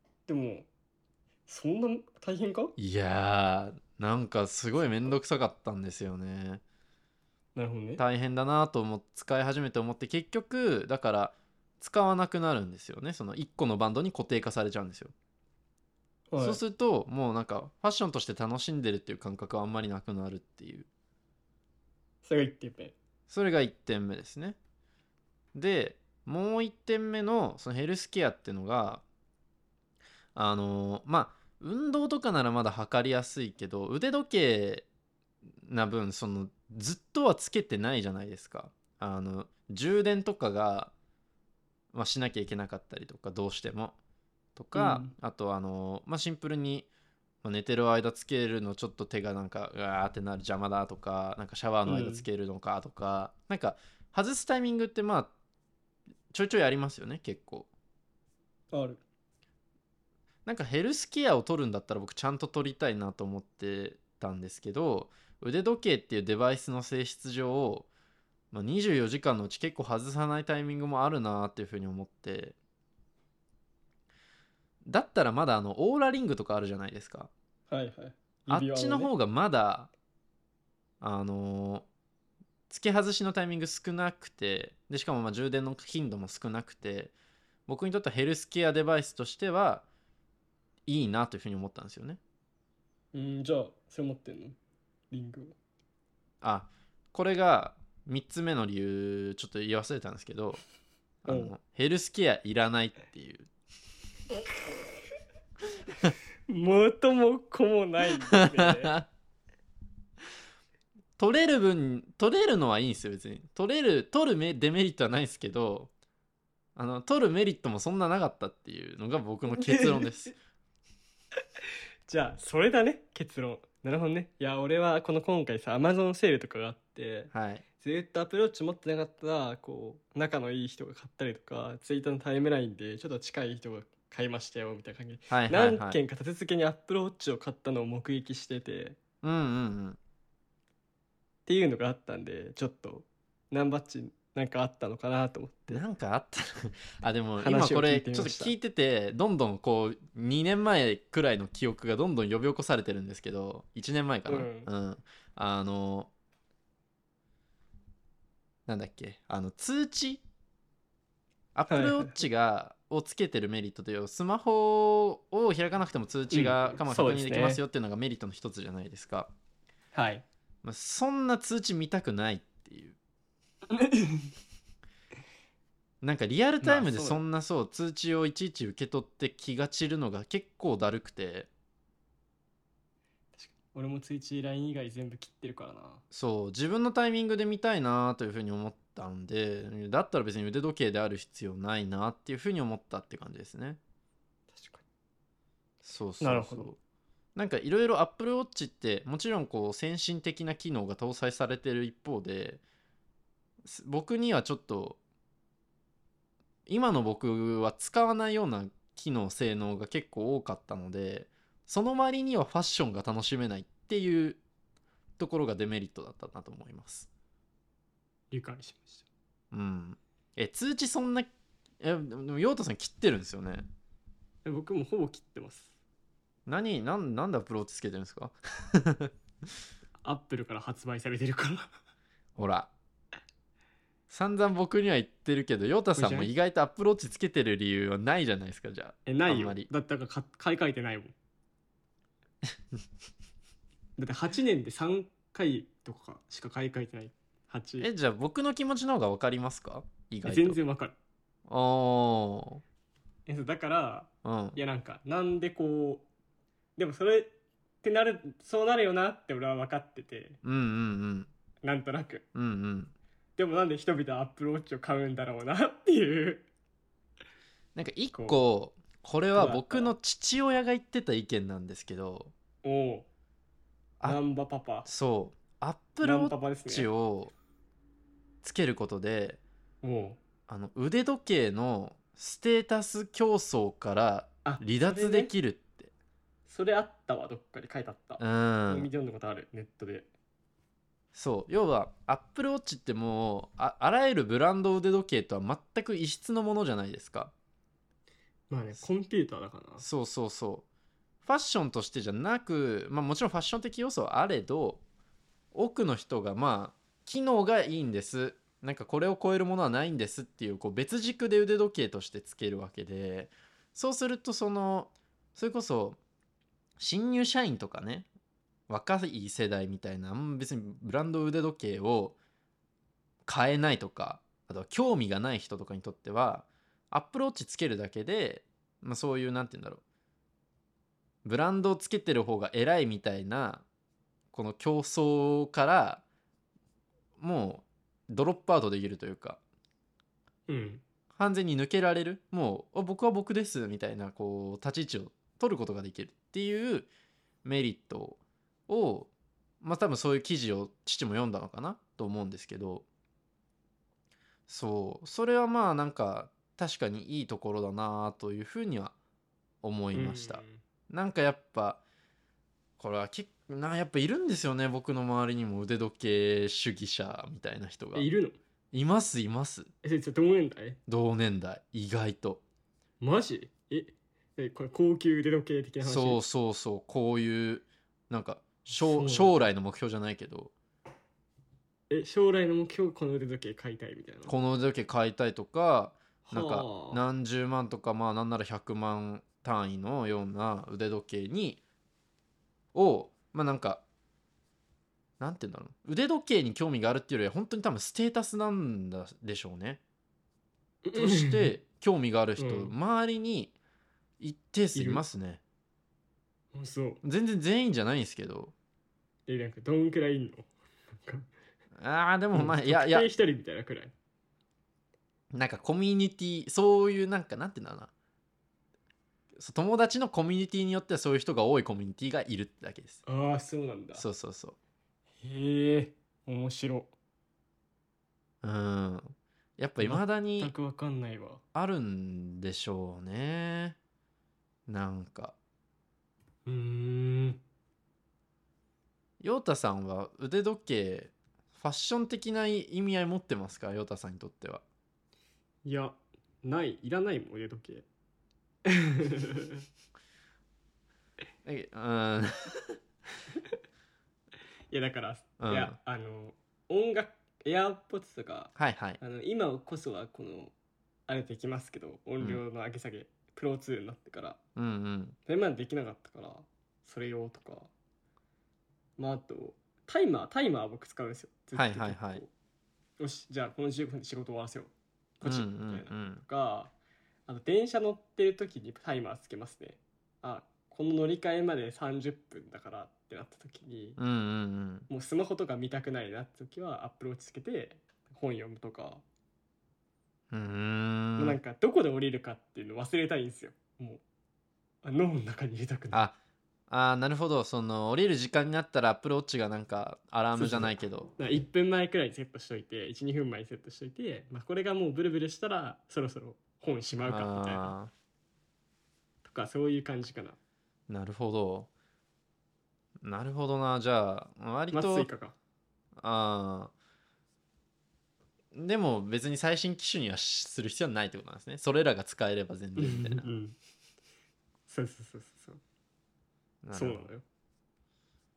でも、そんな大変かいやーなんかすごいめんどくさかったんですよねなるほどね大変だなと思って使い始めて思って結局だから使わなくなるんですよねその1個のバンドに固定化されちゃうんですよはいそうするともうなんかファッションとして楽しんでるっていう感覚はあんまりなくなるっていうそれが1点目それが1点目ですねでもう1点目のそのヘルスケアってのがあのまあ運動とかならまだ測りやすいけど腕時計な分そのずっとはつけてないじゃないですかあの充電とかが、まあ、しなきゃいけなかったりとかどうしてもとか、うんあとあの、まあ、シンプルにまあ寝てる間つけるのちょっと手がなんかうわーってなる邪魔だとかなんかシャワーの間つけるのかとか、なんか外すタイミングってまあちょいちょいありますよね結構あるなんかヘルスケアを取るんだったら僕ちゃんと取りたいなと思ってたんですけど腕時計っていうデバイスの性質上、まあ、24時間のうち結構外さないタイミングもあるなっていうふうに思ってだったらまだあのオーラリングとかあるじゃないですかはいはいあっ指輪ちのね方がまだあのー付け外しのタイミング少なくてでしかもまあ充電の頻度も少なくて僕にとってはヘルスケアデバイスとしてはいいなというふうに思ったんですよねうんじゃあそれ持ってんのリングをあこれが3つ目の理由ちょっと言い忘れたんですけどあの、うヘルスケアいらないっていう元も子もないんだね 取れる分取れるのはいいんですよ別に取れる取るメデメリットはないですけどあの取るメリットもそんななかったっていうのが僕の結論です じゃあそれだね結論なるほどねいや俺はこの今回さアマゾンセールとかがあってはいずっとアプローチ持ってなかったらこう仲のいい人が買ったりとかツイートのタイムラインでちょっと近い人が買いましたよみたいな感じではいはいは何い件か立て続けにアップルウォッチを買ったのを目撃しててっうんうんていうのがあったんでちょっと何バッチなんかあったのかなと思ってうんなんか あったなあでも今話をこ聞れいてちみまょっとした聞いててどんどんこう2年前くらいの記憶がどんどん呼び起こされてるんですけど1年前かなううんん、あのなんだっけあの通知アップはいルはいウォッチがをつけてるメリットというスマホを開かなくても通知がうんかまあそ確うです認ねできますよっていうのがメリットの一つじゃないですか、はいまあ、そんな通知見たくないっていうなんかリアルタイムでまあそうそんなそう通知をいちいち受け取って気が散るのが結構だるくて 俺も通知 LINE 以外全部切ってるからなそう自分のタイミングで見たいなというふうに思ったんでだったら別に腕時計である必要ないなっていうふうに思ったって感じですね確かそうそうそうなるほどなんかいろいろ Apple Watch ってもちろんこう先進的な機能が搭載されてる一方です僕にはちょっと今の僕は使わないような機能性能が結構多かったのでその割にはファッションが楽しめないっていうところがデメリットだったなと思います理解しましうんえ通知そんなえでもヨウタさん切ってるんですよねた僕もほぼ切ってます何なんなんでアプローチつけてるんですかアップルから発売されてるから ほら。散々僕には言ってるけど、ヨタさんも意外とアプローチつけてる理由はないじゃないですか、じゃあ。えなあいんよまりだったからか買い替えてないも んだって8年で3回とかしか買い替えてない8え、じゃあ僕の気持ちの方が分かりますか意外と。全。然わかるあーえそうだからうんい。やなんかなんでこうでもそれってなるそうなるよなって俺は分かっててうんうんなんとなくうん。うんうん。でもなんで人々はアップルウォッチを買うんだろうなっていうなんか一個、これは僕の父親が言ってた意見なんですけど、おうあナンバパパそう、アップルナウォンパッパですチねをつけることで、おうあの腕時計のステータス競争からあ離それ脱でねきるって。それあったわどっかに書いてあったう見ん。て読んだことあるネットでそう要はアップルウォッチってもうああらゆるブランド腕時計とは全く異質のものじゃないですかまあねコンピューターだからなそうそうそうファッションとしてじゃなく、まあ、もちろんファッション的要素はあれど多くの人がまあ機能がいいんですなんかこれを超えるものはないんですっていうこう別軸で腕時計としてつけるわけでそうするとそのそれこそ新入社員とかね若い世代みたいなあんま別にブランド腕時計を買えないとかあとは興味がない人とかにとってはアップローチつけるだけで、まあ、そういうなんて言うんだろうブランドをつけてる方が偉いみたいなこの競争からもうドロップアウトできるというかうん完全に抜けられるもうあ僕は僕ですみたいなこう立ち位置を取ることができるっていうメリットをまあ多分そういう記事を父も読んだのかなと思うんですけどそうそれはまあなんか確かにいいところだなというふうには思いました。なんかやっぱこれは結構なやっぱいるんですよね僕の周りにも腕時計主義者みたいな人がえいるのいますいますえそれ同年代同年代意外とマジええこれ高級腕時計的な話そうそうそうこういうなんかそ将う将来の目標じゃないけどえ将来の目標この腕時計買いたいみたいなこの腕時計買いたいとかなんかはあ何十万とかまあなんなら100万単位のような腕時計にをまあなんかなんて言うんだろう腕時計に興味があるっていうよりは本当に多分ステータスなんだでしょうね。そして興味がある人、うん周りに一定数いますね。あ そう全然全員じゃないんですけど。えなんかどんくらいいんのなんかああでもまあうんいやいや特定一人みたいなくらいなんかコミュニティそういうなんかなんていうんだろうなそう友達のコミュニティによってはそういう人が多いコミュニティがいるってだけですああそうなんだそうそうそへえ面白ううんやっぱいまだ全にくわかんないわあるんでしょうねなんかうーん陽太さんは腕時計ファッション的な意味合い持ってますか陽太さんにとってはいやないいらないもん腕時計 えうん いやだから、うんいやあの音楽エアポッツとかはいはいあの今こそはこのあれできますけど音量の上げ下げ、プロ2になってからうんうんそれまでできなかったからそれ用とかまああとタイマータイマーは僕使うんですよずっとはいはいはい結構よしじゃあこの15分で仕事終わらせようポうんうチッみたいな、んとかあの電車乗ってる時にタイマーつけますねあこの乗り換えまで30分だからってなった時に、うんうんうんもうスマホとか見たくないなって時はアップローチつけて本読むとか、うんうもうなんんかどこで降りるかっていうの忘れたいんですよもうあ脳の中に入れたくないああーなるほどその降りる時間になったらアップルウォッチがなんかアラームじゃないけどだから1分前くらいにセットしといて12分前にセットしといて、まあ、これがもうブルブルしたらそろそろ本しまうかみたいなあとかそういう感じかなーなるほどなるほどなじゃあ割まあと追加かあーでも別に最新機種にはしする必要はないってことなんですねそれらが使えれば全う然みたいなんそうそうそうそうなそうるなほどのよ